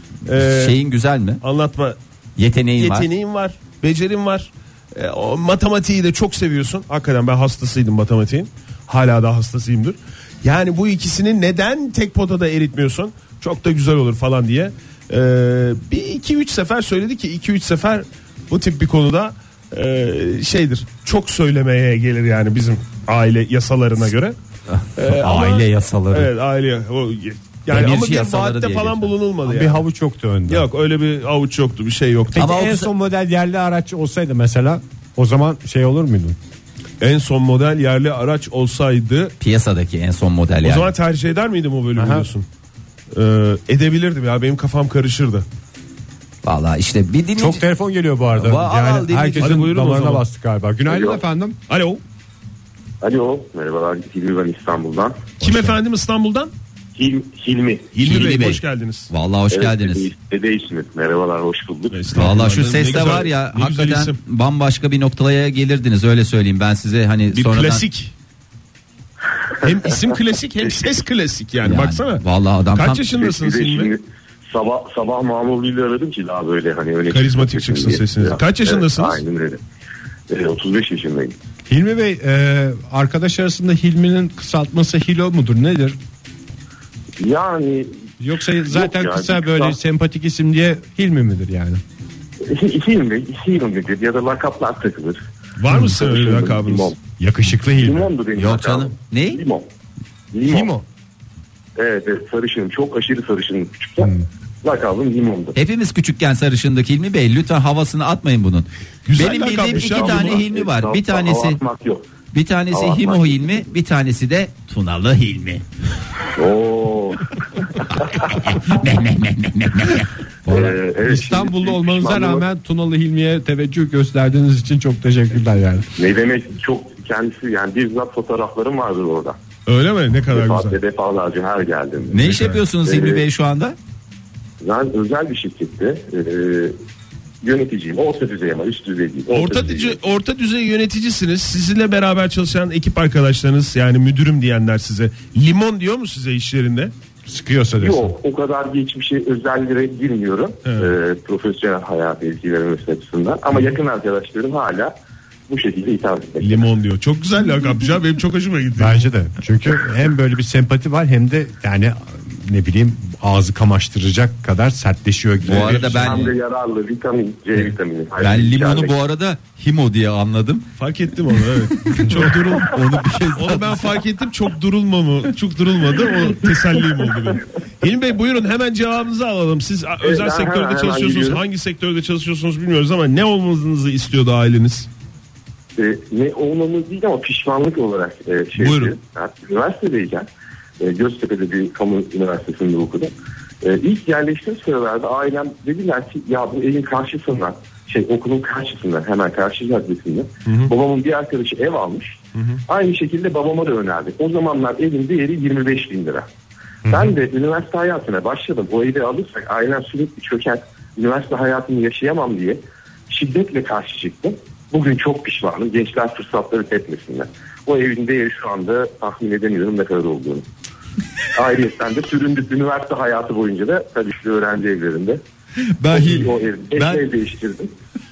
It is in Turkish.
E, Şeyin güzel mi? anlatma Yeteneğin var. yeteneğin var, becerin var. E, o matematiği de çok seviyorsun. Hakikaten ben hastasıydım matematiğin. Hala da hastasıyımdır. Yani bu ikisini neden tek potada eritmiyorsun? Çok da güzel olur falan diye. E, bir iki üç sefer söyledi ki iki üç sefer bu tip bir konuda e, şeydir. Çok söylemeye gelir yani bizim aile yasalarına göre. E, ama- Aile yasaları. Evet aile. O, yani Demirci ama bir yasaları vaatte diye falan geçer. bulunulmadı bir yani. havuç yoktu önde. Yok öyle bir avuç yoktu bir şey yoktu. Peki Ama o en güzel- son model yerli araç olsaydı mesela o zaman şey olur muydun? En son model yerli araç olsaydı Piyasadaki en son model o yani. zaman tercih eder miydim o bölümü Aha. diyorsun? Ee, edebilirdim ya benim kafam karışırdı. Valla işte bir dinleyici. Çok telefon geliyor bu arada. Va- al, al, yani dinleyici. Hadi herkesin buyurun o damarına zaman. bastık galiba. Günaydın Alo. efendim. Alo. Alo merhabalar Hilmi ben İstanbul'dan. Kim efendim İstanbul'dan? Hil, Hilmi. Hilmi, Hilmi Bey, Bey. hoş geldiniz. Valla hoş Evet, geldiniz. dede- Dedeysiniz. Merhabalar hoş bulduk. Valla şu Ne sesle güzel- var ya ne güzel hakikaten isim. bambaşka bir noktaya gelirdiniz öyle söyleyeyim ben size hani bir sonradan. klasik. hem isim klasik hem ses klasik yani, Yani baksana. Vallahi adam Kaç tam- yaşındasınız Bir de Hilmi? şimdi Sabah sabah mamurluğuyla aradım ki daha böyle hani öyle Karizmatik çıksın sesiniz. Kaç yaşındasınız? Evet, aynen öyle. Ee, 35 yaşındayım. Hilmi Bey e, arkadaş arasında Hilmi'nin kısaltması Hilo mudur nedir? Yani Yoksa zaten Yok ya, kısa bir böyle kısalt- sempatik isim diye Hilmi midir yani? Hilmi, Hilmi dedi ya da lakaplar takılır. Var mı sizin öyle Konuşuyorum, lakabınız? Limon. Yakışıklı Hilmi. Limondu benim Yok lakabım. canım. Ne? Limon. Himo. Evet, evet sarışın çok aşırı sarışın küçükken. Hmm. Lakabım limondu. Hepimiz küçükken sarışındaki Hilmi Bey lütfen havasını atmayın bunun. Güzel Benim lakapmış bildiğim iki ya bu. tane Hilmi var. Bir Estağfurullah, tanesi hava atmak yok. Bir tanesi Allah'ım. Himo Hilmi, bir tanesi de Tunalı Hilmi. Oo. Meh, meh, meh, meh, meh, meh. Ee, Vallahi evet, şimdi İstanbul'da bir olmanıza pişmanlığı- rağmen Tunalı Hilmi'ye teveccüh gösterdiğiniz için çok teşekkürler yani. Ne demek çok kendisi yani bizzat fotoğraflarım vardır orada. Öyle mi? Ne kadar güzel. Defaatle defalarca her geldim. ne iş yapıyorsunuz Hilmi Ee, Bey şu anda? Ben özel bir şirkette e, yöneticiyim. Orta düzey ama üst düzey değil. Orta, düzey, orta düzey yöneticisiniz. Sizinle beraber çalışan ekip arkadaşlarınız yani müdürüm diyenler size. Limon diyor mu size işlerinde? Sıkıyorsa desin. Yok o kadar geçmişe özellere girmiyorum. Evet. E, profesyonel hayat ilgilerim açısından. Ama yakın arkadaşlarım hala bu şekilde hitap etmek. Limon diyor. Çok güzel lakap ya benim çok hoşuma gitti. Bence de. Çünkü hem böyle bir sempati var hem de yani ne bileyim ağzı kamaştıracak kadar sertleşiyor gibi. şey. Bu arada Hem de ben yararlı vitamin, C vitamini. ben limonu Yani- bu arada Himo diye anladım. Fark ettim onu evet. çok durul. Onu bir kez daha- Onu ben fark ettim çok durulmamı, çok durulmadı o tesellim oldu benim. Hilmi Bey buyurun hemen cevabınızı alalım. Siz a- özel ben sektörde hemen- hemen çalışıyorsunuz. gidiyorum. Hangi sektörde çalışıyorsunuz bilmiyoruz ama ne olmanızı istiyordu aileniz? e, ne olmamız değil ama pişmanlık olarak e, şey Buyurun. diyorum. Ben üniversitedeyken e, Göztepe'de bir kamu üniversitesinde okudum. E, ilk yerleştiğim sıralarda ailem dediler ki ya bu evin karşısından şey okulun karşısından hemen karşı caddesinde babamın bir arkadaşı ev almış. Aynı şekilde babama da önerdi. O zamanlar evin değeri 25 bin lira. Ben de üniversite hayatına başladım. O evi alırsak ailem sürekli çöker. Üniversite hayatını yaşayamam diye şiddetle karşı çıktım. Bugün çok pişmanım. Gençler fırsatları tepmesinler. O evin değeri şu anda tahmin edemiyorum ne kadar olduğunu. Ayrıyeten de süründük üniversite hayatı boyunca da tabii şu öğrenci evlerinde. ben, Hil- O ev, ev, ben- ev değiştirdim.